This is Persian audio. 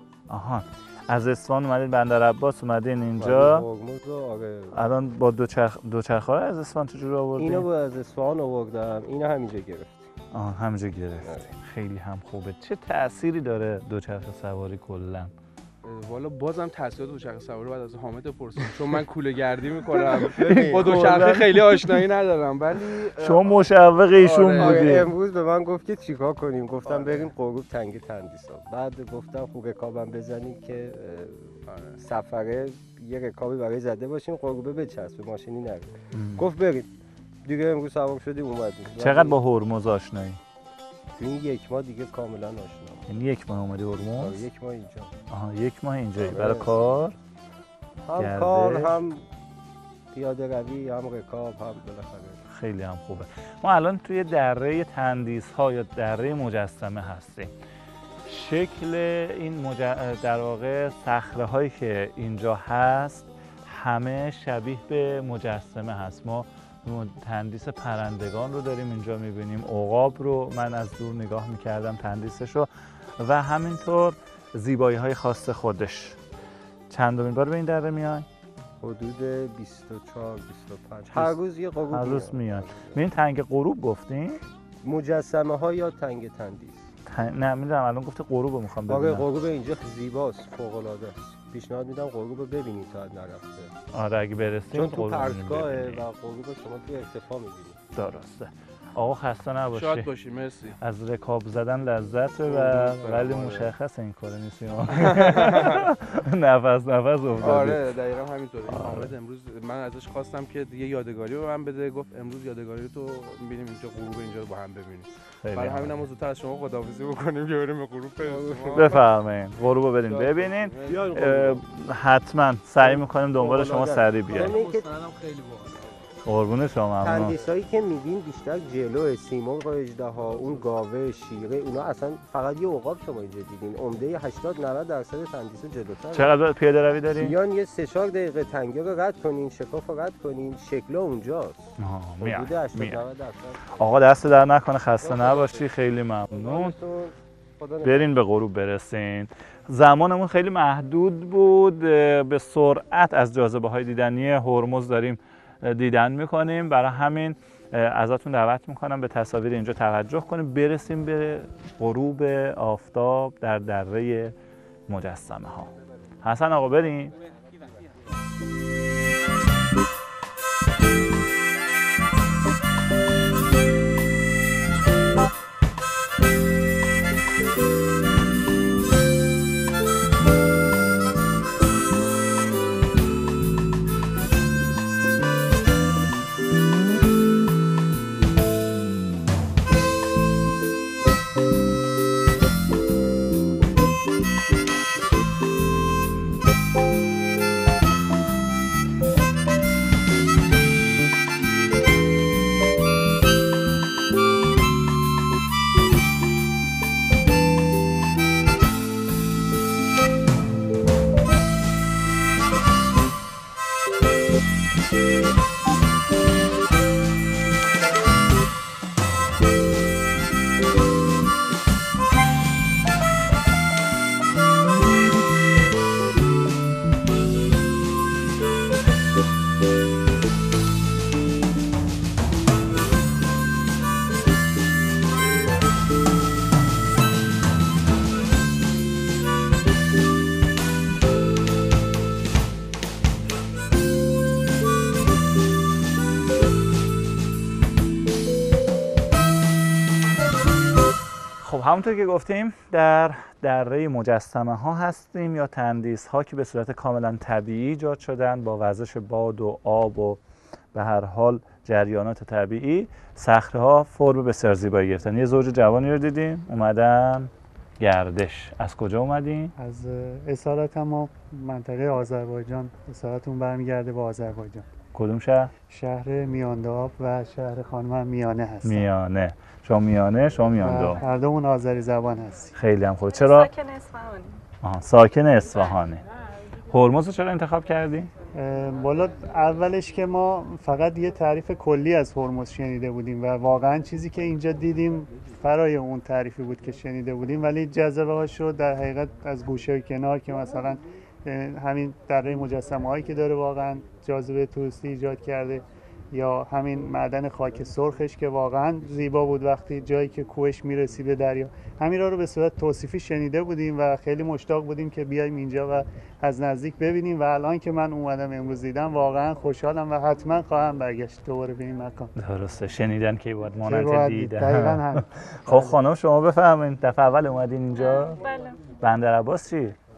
آها. از اصفهان اومدین بندر عباس اومدین اینجا. آره. الان با دوچرخ دوچرخه ها از اصفهان چجوری آوردین؟ اینو با از اصفهان آوردم. اینو همینجا گرفت آه همینجا گرفت. خیلی هم خوبه. چه تأثیری داره دوچرخه سواری کلا؟ والا بازم تاثیرات دوچرخه سواری بعد از حامد بپرسیم چون من کوله گردی می‌کنم. با دوچرخه خیلی آشنایی ندارم ولی شما مشوق ایشون آره، آره، بودی امروز به من گفت که چیکار کنیم؟ گفتم بریم غروب تنگه تندیسا. بعد گفتم خوب رکابم بزنیم که اه، سفره یه رکابی برای زده باشیم غروبه بچسبه ماشینی نره. گفت بریم. دیگه امروز سوار شدیم اومدیم. چقدر با هرمز آشنایی؟ تو این یک ماه دیگه کاملا آشنا یعنی یک ماه اومدی آره، هرمز یک ماه اینجا. آها یک ماه اینجایی. آره. برای کار؟ هم گردش. کار هم پیاده روی هم رکاب هم بالاخره. خیلی هم خوبه. ما الان توی دره تندیس ها یا دره مجسمه هستیم. شکل این مج... در واقع صخره هایی که اینجا هست همه شبیه به مجسمه هست. ما تندیس پرندگان رو داریم اینجا می‌بینیم. عقاب رو من از دور نگاه می‌کردم تندیسش رو. و همینطور زیبایی های خاص خودش. چندمین بار به این دره میای؟ حدود 24 25 هر روز یه غروب هر روز میاد. میرین تنگ غروب گفتین؟ مجسمه ها یا تنگ تندیس؟ تن... نه می‌دونم الان گفته غروب رو می‌خوام آره ببینم. غروب اینجا زیباست فوق العاده است. پیشنهاد میدم غروب رو ببینید تا نرفته. آره اگه برسیم چون تو رو پرتگاهه. و غروب شما تو ارتفاع می‌بینید. درسته. آقا خسته نباشی. شاد باشی مرسی. از رکاب زدن لذت و دارم، ولی آره. مشخص این کار نیست نفس نفس افتادی. آره دقیقا همینطوره. حامد امروز من ازش خواستم که دیگه یادگاری به من بده. گفت امروز یادگاری تو می‌بینیم اینجا غروب اینجا رو با هم ببینیم. خیلی برای. همین هم زودتر از شما خداحافظی بکنیم که بریم به غروب بفرمایید غروب رو برین ببینین. حتما سعی می‌کنیم دنبال شما. سریع بیایم. اینکه قربون شما ممنون تندیس هایی که میبین بیشتر جلو سیمرغ و اژدها اون گاوه شیره اونا اصلا فقط یه عقاب شما اینجا دیدین. عمده 80 90 درصد تندیس جلوتر چقدر پیاده روی داریم؟ بیان یه سه چهار دقیقه تنگه رو رد کنین شکاف رو رد کنین شکلا اونجاست. حدود میاد 80 میاد. 90 درصد. آقا دست در نکنه خسته نباشی خیلی ممنون. برین به غروب برسین. زمانمون خیلی محدود بود به سرعت از جاذبه های دیدنی هرمز داریم دیدن می‌کنیم. برای همین ازتون دعوت می‌کنم به تصاویر اینجا توجه کنیم. برسیم به غروب آفتاب در دره مجسمه ها حسن آقا بریم. همونطور که گفتیم در دره مجسمه ها هستیم یا تندیس ها که به صورت کاملا طبیعی ایجاد شدن با وزش باد و آب و به هر حال جریانات طبیعی صخره ها فرم بسیار زیبایی گرفتن. یه زوج جوانی رو دیدیم اومدن گردش. از کجا اومدین؟ از اصالت ما منطقه آذربایجان. اصالتون برمیگرده به آذربایجان. کدوم شهر؟ شهر میانداب و شهر خانم میانه هست میانه. شما میانه شما میانده هر دومون آذری زبان هستیم خیلی هم خوب. چرا؟ ساکن اصفهانی. آها ساکن اصفهانه هرمز رو چرا انتخاب کردی؟ بالا اولش که ما فقط یه تعریف کلی از هرمز شنیده بودیم و واقعا چیزی که اینجا دیدیم فرای اون تعریفی بود که شنیده بودیم ولی جذبه ها شد در حقیقت از گوشه کنار که مثلا همین دره مجسمه هایی که داره واقعا جاذبه توریستی ایجاد کرده. یا همین معدن خاک سرخش که واقعا زیبا بود وقتی جایی که کوهش می‌رسی به دریا. همین را رو به صورت توصیفی شنیده بودیم و خیلی مشتاق بودیم که بیایم اینجا و از نزدیک ببینیم و الان که من اومدم امروز دیدم واقعا خوشحالم و حتما خواهم برگشت دوباره به این مکان. درسته. شنیدن که باید مانند دیدن خب خانم شما بفرمایید. دفعه اول اومدین اینجا؟ بله. بندر عباس چی؟